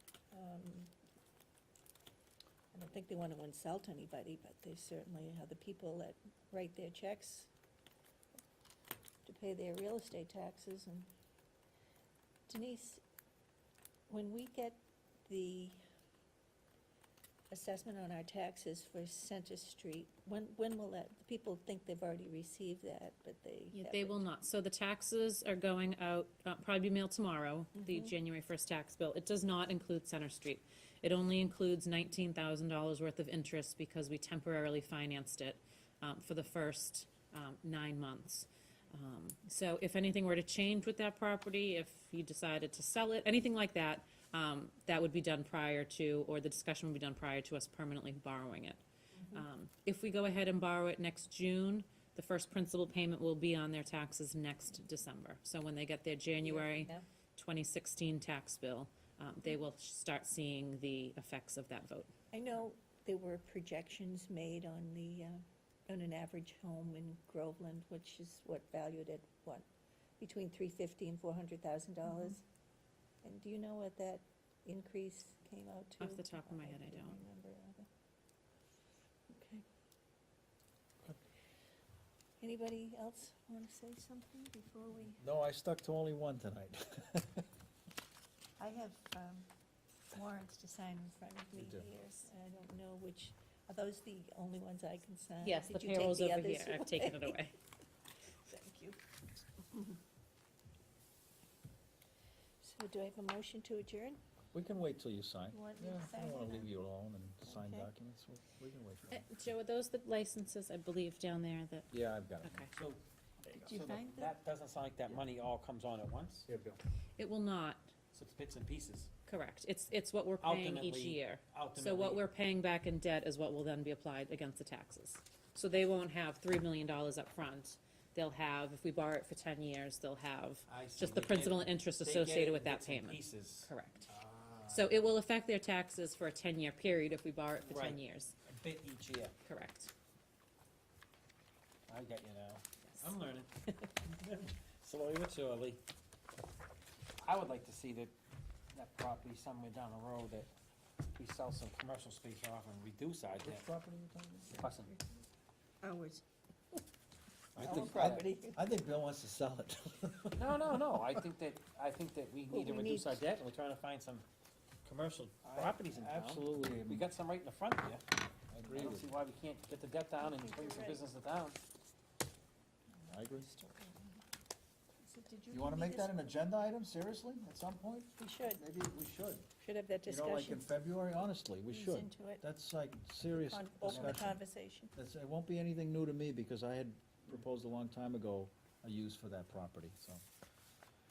Um, don't think they want to insult anybody, but they certainly are the people that write their checks to pay their real estate taxes and Denise, when we get the assessment on our taxes for Center Street, when, when will that, people think they've already received that, but they. Yeah, They haven't. will not. So the taxes are going out, uh, probably be mailed tomorrow, the Mhm. January first tax bill. It does not include Center Street. It only includes nineteen thousand dollars worth of interest because we temporarily financed it, um, for the first, um, nine months. Um, so if anything were to change with that property, if you decided to sell it, anything like that, um, that would be done prior to, or the discussion would be done prior to us permanently borrowing it. Um, If we go ahead and borrow it next June, the first principal payment will be on their taxes next December. So when they get their January Yeah. 2016 tax bill, um, they will start seeing the effects of that vote. I know there were projections made on the, uh, on an average home in Groveland, which is what valued at what? Between three fifty and four hundred thousand Mm-hmm. dollars? And do you know what that increase came out to? Off the top of my head, I don't. remember either. Okay. Anybody else want to say something before we? No, I stuck to only one tonight. I have um, warrants to sign in front of me You do. here. I don't know which, are those the only ones I can sign? Uh, Yes, the Did you take payroll's the over others here. I've taken it away. Thank you. So do I have a motion to adjourn? We can wait till you sign. You want me Yeah, to I sign don't wanna it? leave you alone and sign Okay. Eh. documents, we we can wait for Uh, you. Joe, are those the licenses, I believe, down there that, Yeah, I've got it. okay. So, you so the- find them? that doesn't sound like that money all comes on at once, Here, Bill. It will not, so it's bits and pieces. correct. It's, it's what we're paying each Ultimately, year. So what Ultimately, we're paying back in debt is what will then be applied against the taxes. So they won't have three million dollars up front. They'll have, if we borrow it for ten years, they'll have I see, just the they get- principal and interest they get associated it with in that bits and payment. Pieces. Correct. Ah, So it will affect their taxes for a ten-year period if we borrow it for Right. ten years. A bit each year, Correct. I get you now, Yes. I'm learning. Slowly but surely. I would like to see that, that property somewhere down the road that we sell some commercial space off and reduce our Which debt. property are you talking Plus, Ours. about? I Our think- I- property. I think Bill wants to sell it. No, no, no, I think that, I think that we Well, need to we reduce need- our debt, and we're trying to find some commercial I properties in town. Absolutely, We am- got some right in the front here. I I agree don't with see you. why we can't get the debt down and I think bring you're some right. business to town. I agree. So did You wanna give me make that this? an agenda item, seriously, at some point? We should, Maybe we should. should have that You know, like in discussion. February, honestly, we Ease should. Into it, That's like serious on, open the discussion. conversation. That's, it won't be anything new to me, because I had proposed a long time ago a use for that property, so.